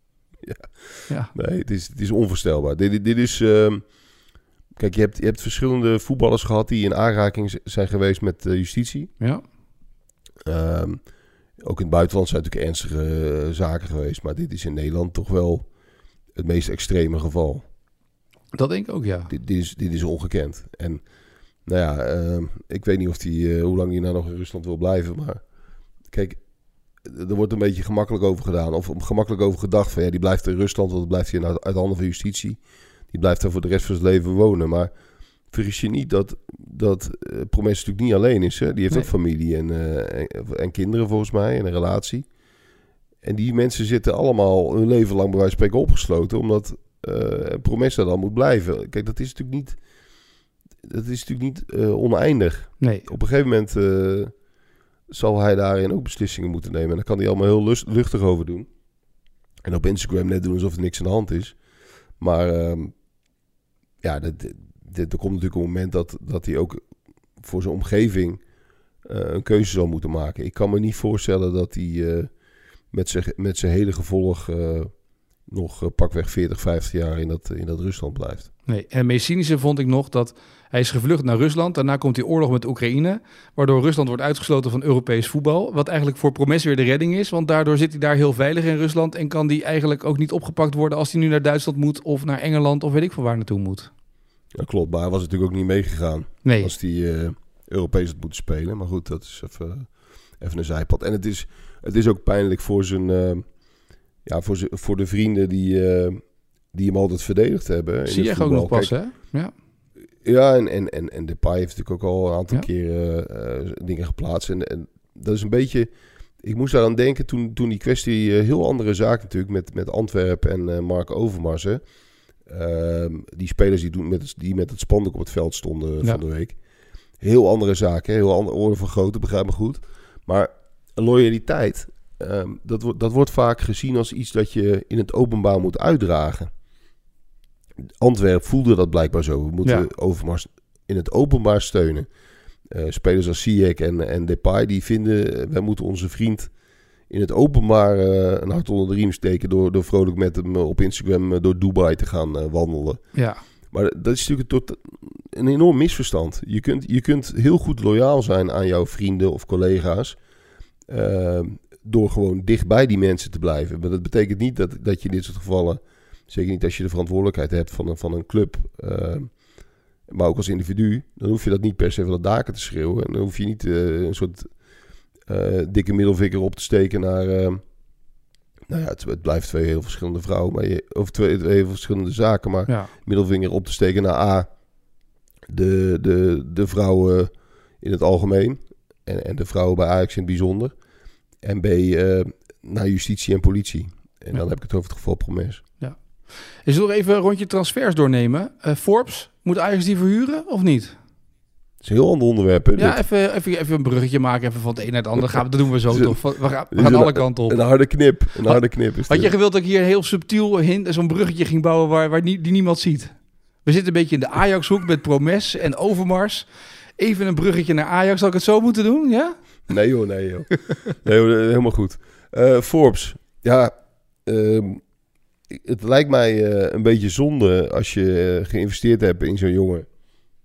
Ja. Ja. Nee, het is, het is onvoorstelbaar. Dit, dit, dit is... ehm, kijk, je hebt, je hebt verschillende voetballers gehad... die in aanraking zijn geweest met eh, justitie. Ja. Ehm, ook in het buitenland zijn natuurlijk ernstige eh, zaken geweest. Maar dit is in Nederland toch wel het meest extreme geval. Dat denk ik ook, ja. Dit, dit, is, dit is ongekend. En nou ja, ehm, ik weet niet of die, eh, hoe lang hij nou nog in Rusland wil blijven. Maar kijk, er wordt een beetje gemakkelijk over gedaan. Of gemakkelijk over gedacht van ja, die blijft in Rusland. Want blijft hij uit, handen van justitie. Die blijft daar voor de rest van zijn leven wonen. Maar vergis je niet dat, dat eh, Promes natuurlijk niet alleen is. Hè? Die heeft Nee. ook familie en, eh, en, en kinderen volgens mij. En een relatie. En die mensen zitten allemaal hun leven lang bij wijze van spreken opgesloten. Omdat eh Promes daar dan moet blijven. Kijk, dat is natuurlijk niet, dat is natuurlijk niet oneindig. Nee. Op een gegeven moment zal hij daarin ook beslissingen moeten nemen. En daar kan hij allemaal heel luchtig over doen. En op Instagram net doen alsof er niks aan de hand is. Maar ehm, ja, dit, er komt natuurlijk een moment dat, dat hij ook voor zijn omgeving eh, een keuze zal moeten maken. Ik kan me niet voorstellen dat hij eh, met zijn met zijn hele gevolg eh, nog eh, pakweg 40, 50 jaar in dat, in dat Rusland blijft. Nee, en het meest cynische vond ik nog dat hij is gevlucht naar Rusland. Daarna komt die oorlog met Oekraïne, waardoor Rusland wordt uitgesloten van Europees voetbal. Wat eigenlijk voor Promes weer de redding is, want daardoor zit hij daar heel veilig in Rusland en kan die eigenlijk ook niet opgepakt worden als hij nu naar Duitsland moet of naar Engeland of weet ik veel waar naartoe moet. Ja, klopt, maar hij was natuurlijk ook niet meegegaan. Nee, Als die eh, Europees had moeten spelen. Maar goed, dat is even, even een zijpad. En het is, het is ook pijnlijk voor, zijn, eh, ja, voor, voor de vrienden die, eh, die hem altijd verdedigd hebben. zie je ook nog pas, hè? Ja. Ja, en, en, en, en Depay heeft natuurlijk ook al een aantal Ja. keren eh, dingen geplaatst. En, en dat is een beetje... Ik moest daaraan denken toen, toen die kwestie... eh, heel andere zaak natuurlijk met, met Antwerpen en eh, Mark Overmars. hè. Ehm, die spelers die, doen met, het- die met het spandoek op het veld stonden Ja. van de week. Heel andere zaken, heel andere orde van grootte, begrijp me goed. Maar loyaliteit, ehm, dat, wordt dat wordt vaak gezien als iets dat je in het openbaar moet uitdragen. Antwerp voelde dat blijkbaar zo. We moeten Ja. Overmars in het openbaar steunen. Eh, spelers als Ziyech en, en Depay die vinden... eh, wij moeten onze vriend in het openbaar eh, een hart onder de riem steken... door, door vrolijk met hem op Instagram door Dubai te gaan wandelen. ja. Maar dat is natuurlijk een, tot, een enorm misverstand. Je kunt, je kunt heel goed loyaal zijn aan jouw vrienden of collega's... door gewoon dicht bij die mensen te blijven. Maar dat betekent niet dat, dat je in dit soort gevallen... zeker niet als je de verantwoordelijkheid hebt van een, van een club... eh, maar ook als individu, dan hoef je dat niet per se van de daken te schreeuwen. En dan hoef je niet eh, een soort eh, dikke middelvinger op te steken naar... nou ja, het, het blijft twee heel verschillende vrouwen, maar je, of twee, twee heel verschillende zaken. Maar ja. middelvinger op te steken naar A, de, de, de vrouwen in het algemeen. En, en de vrouwen bij Ajax in het bijzonder. En B, eh, naar justitie en politie. En Ja. dan heb ik het over het geval Promes. Is er nog even een rondje transfers doornemen? Eh, Forbes, moet Ajax die verhuren of niet? Het is een heel ander onderwerp. hè. Ja, even, even, even een bruggetje maken, even van het een naar het. Gaan we, dat doen we zo toch? We gaan, we gaan alle kanten op. Een harde knip. Een harde knip is Had je gewild dat ik hier een heel subtiel zo'n bruggetje ging bouwen waar, waar nie- die niemand ziet? We zitten een beetje in de Ajax-hoek met Promes en Overmars. Even een bruggetje naar Ajax. Zal ik het zo moeten doen? Ja? Nee joh, nee joh. Nee joh, helemaal goed. Eh, Forbes. Ja, ehm, het lijkt mij eh, een beetje zonde als je eh, geïnvesteerd hebt in zo'n jongen.